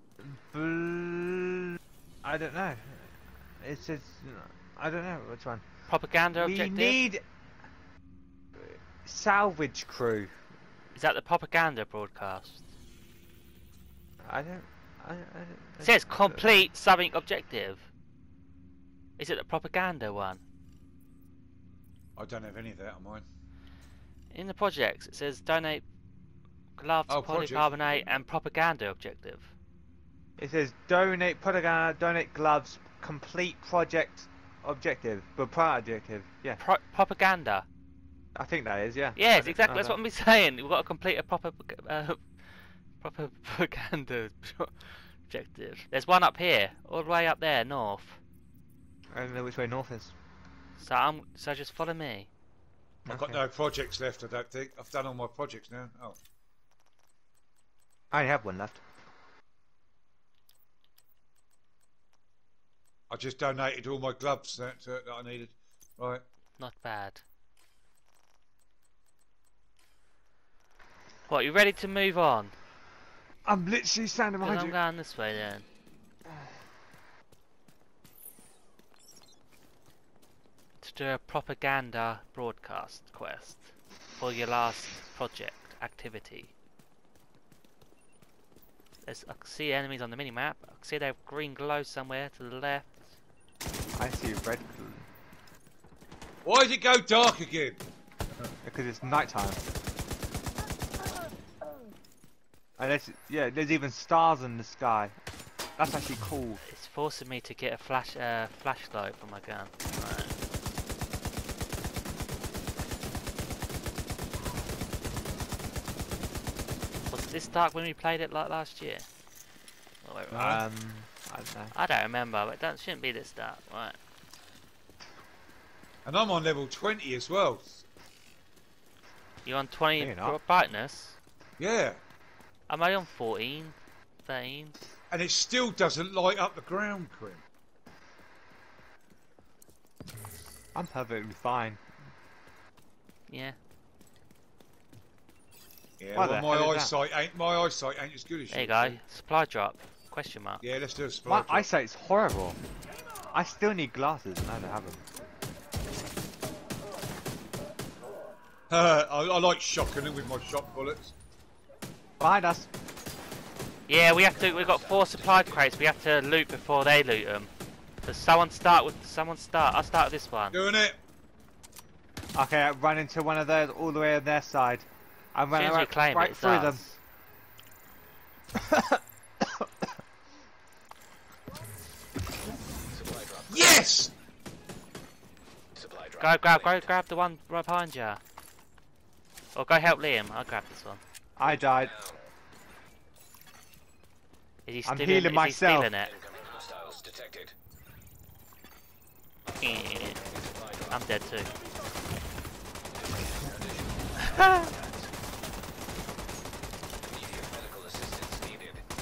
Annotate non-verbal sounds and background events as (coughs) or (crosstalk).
Bl- I don't know. It says I don't know which one. Propaganda we objective? need salvage crew. Is that the propaganda broadcast? I don't. I, I don't. It says complete something objective. Is it the propaganda one? I don't have any of that on mine. In the projects, it says donate gloves, Oh, project. polycarbonate, and propaganda objective. It says donate propaganda, donate gloves, complete project objective, but project objective. Yeah, Pro- propaganda. I think that is. Yeah. Yes, exactly. I That's what I'm saying. We've got to complete a proper, uh, proper propaganda (laughs) objective. There's one up here, all the way up there, north. I don't know which way north is. So I'm, so just follow me. I've got no projects left, I don't think. I've done all my projects now. Oh. I only have one left. I just donated all my gloves that, uh, that I needed. Right. Not bad. What, you ready to move on? I'm literally standing Then behind I'm you. going this way then. To do a propaganda broadcast quest for your last project activity. There's, I can see enemies on the mini-map. I can see they have green glow somewhere to the left. I see red glue Why did it go dark again? because it's nighttime. And there's, yeah, there's even stars in the sky. That's actually cool. It's forcing me to get a flash uh, flashlight for my gun. Right. This dark when we played it like last year? Oh, wait, right. Um, I don't know. I don't remember, but that shouldn't be this dark. Right. And I'm on level 20 as well. You're on 20 No, you're not. brightness? Yeah. Am I on 14? 13? And it still doesn't light up the ground, Quinn. I'm perfectly fine. Yeah. Yeah, Why well, my hell is that? eyesight ain't my eyesight ain't as good as There you yours, go. Supply drop. Question mark. Yeah, let's do a My supply drop. eyesight's horrible. I still need glasses and I don't have them. Uh, (laughs) I, I like shocking them with my shot bullets. Behind us. Yeah, we have to. We've got four supply crates. We have to loot before they loot them. So someone start with. Someone start. I'll start with this one. Doing it. Okay, I run into one of those all the way on their side. I As run soon as right, claim right it, it's through them. (coughs) Yes! Go grab, go grab the one right behind you. Or go help Liam. I'll grab this one. I died. Is he I'm healing is myself. he stealing it? Eh. I'm dead too. (laughs) Immediate medical assistance needed.